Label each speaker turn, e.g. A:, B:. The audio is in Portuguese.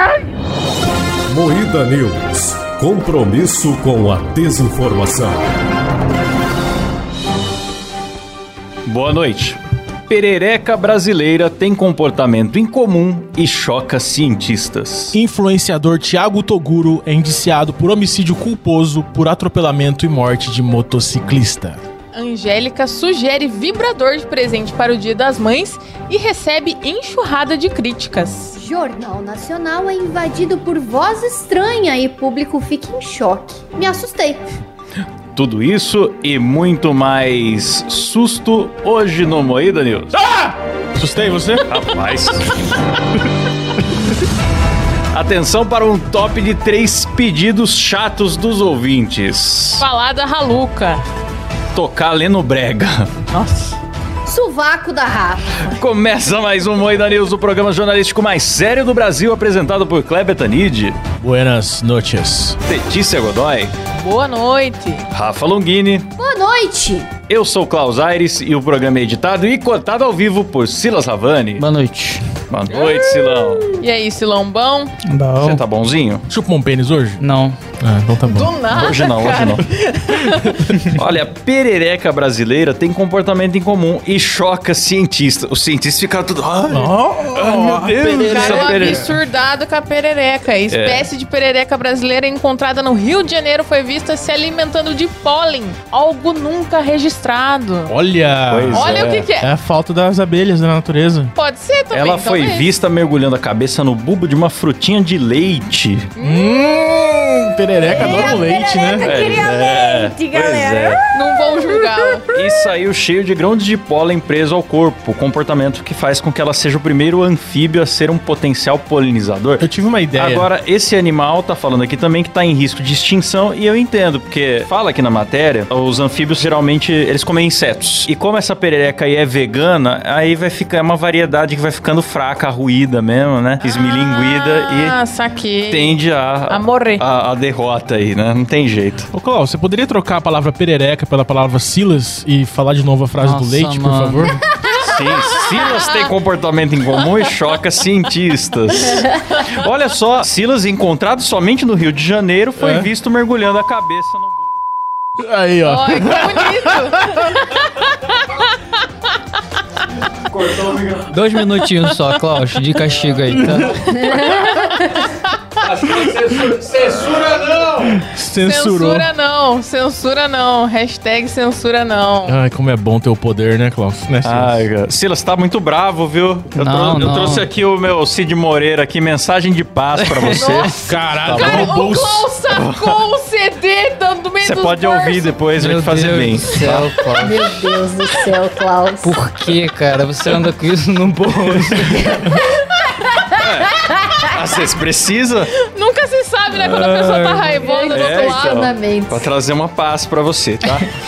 A: Moída News. Compromisso com a desinformação.
B: Boa noite. Perereca brasileira tem comportamento incomum e choca cientistas.
C: Influenciador Tiago Toguro é indiciado por homicídio culposo por atropelamento e morte de motociclista.
D: Angélica sugere vibrador de presente para o Dia das Mães e recebe enxurrada de críticas.
E: Jornal Nacional é invadido por voz estranha e público fica em choque. Me assustei.
B: Tudo isso e muito mais susto hoje no Moída News.
C: Ah! Assustei você?
B: Rapaz. Atenção para um top de três pedidos chatos dos ouvintes.
D: Balada Raluca.
B: Tocar Leno Brega.
D: Nossa.
E: Sovaco da Rafa.
B: Começa mais um Moída News, o programa jornalístico mais sério do Brasil, apresentado por Kleber Tanid,
C: Buenas noches.
B: Letícia Godoy,
D: Boa noite.
B: Rafa Longini.
E: Boa noite.
B: Eu sou Klaus Aires e o programa é editado e cortado ao vivo por Silas Ravani.
F: Boa noite.
B: Boa noite, Silão.
D: E aí, Silombão?
B: Você tá bonzinho?
C: Chupa um pênis hoje?
F: Não.
C: Ah, então tá bom.
D: Do nada,
B: Hoje não, hoje
D: cara.
B: não. Olha, a perereca brasileira tem comportamento incomum e choca cientistas. Os cientistas ficaram tudo. Ai,
C: Oh,
B: meu Deus,
D: Cara,
B: essa
D: é um
B: perereca.
D: absurdado com a perereca.
B: É.
D: A espécie de perereca brasileira encontrada no Rio de Janeiro foi vista se alimentando de pólen, algo nunca registrado.
C: Olha!
B: Pois
D: Olha
B: é.
D: o que, que
C: É
D: é.
C: a falta das abelhas da natureza.
D: Pode ser também.
B: Ela foi
D: talvez.
B: vista mergulhando a cabeça no bulbo de uma frutinha de leite.
C: Hum, perereca adora o leite, né?
B: queria leite, Tá galera.
D: Não vou julgá-la.
B: é. E saiu cheio de grãos de pólen preso ao corpo, comportamento que faz com que ela seja o primeiro anfíbio a ser um potencial polinizador.
C: Eu tive uma ideia.
B: Agora, esse animal tá falando aqui também que tá em risco de extinção, e eu entendo, porque fala aqui na matéria, os anfíbios geralmente eles comem insetos. E como essa perereca aí é vegana, aí vai ficar é uma variedade que vai ficando fraca, ruída mesmo, né? Esmilinguida
D: Ah, saquei.
B: e tende
D: A
B: a,
D: morrer.
B: a, a derrota aí, né? Não tem jeito.
C: Ô, Cláudio, você poderia trocar a palavra perereca pela palavra Silas e falar de novo a frase do
F: Nossa,
C: leite, por
F: mano.
C: favor?
B: Sim, Silas tem comportamento incomum e choca cientistas. Olha só, Silas, encontrado somente no Rio de Janeiro, foi
C: É?
B: visto mergulhando a cabeça no.
C: Aí, ó.
D: Olha, que bonito.
F: Dois minutinhos só, Klaus, de castigo aí, tá?
C: Censurou.
D: Censura não, censura não. Hashtag censura não.
C: Ai, como é bom ter o poder, né, Klaus? Né, Silas?
B: Ai, cara. Silas, tá muito bravo, viu? Eu,
F: Não,
B: trou- eu
F: não.
B: trouxe aqui o meu Cid Moreira aqui, mensagem de paz pra você.
C: Caralho,
D: Cara,
C: roubou
D: o
C: o
D: Klaus sacou o CD dando do meio
B: Você
D: dos
B: pode
D: bolsos.
B: ouvir né? depois, vai te fazer
F: Deus
B: bem.
F: do céu, Klaus.
E: Meu Deus do céu, Klaus.
F: Por que, cara? Você anda com isso no bolso?
B: Ah, vocês precisam?
D: Nunca se sabe, né? Quando a pessoa tá raivosa do
B: É,
D: outro lado.
B: então.
E: Exatamente.
B: Pra trazer uma paz pra você, tá?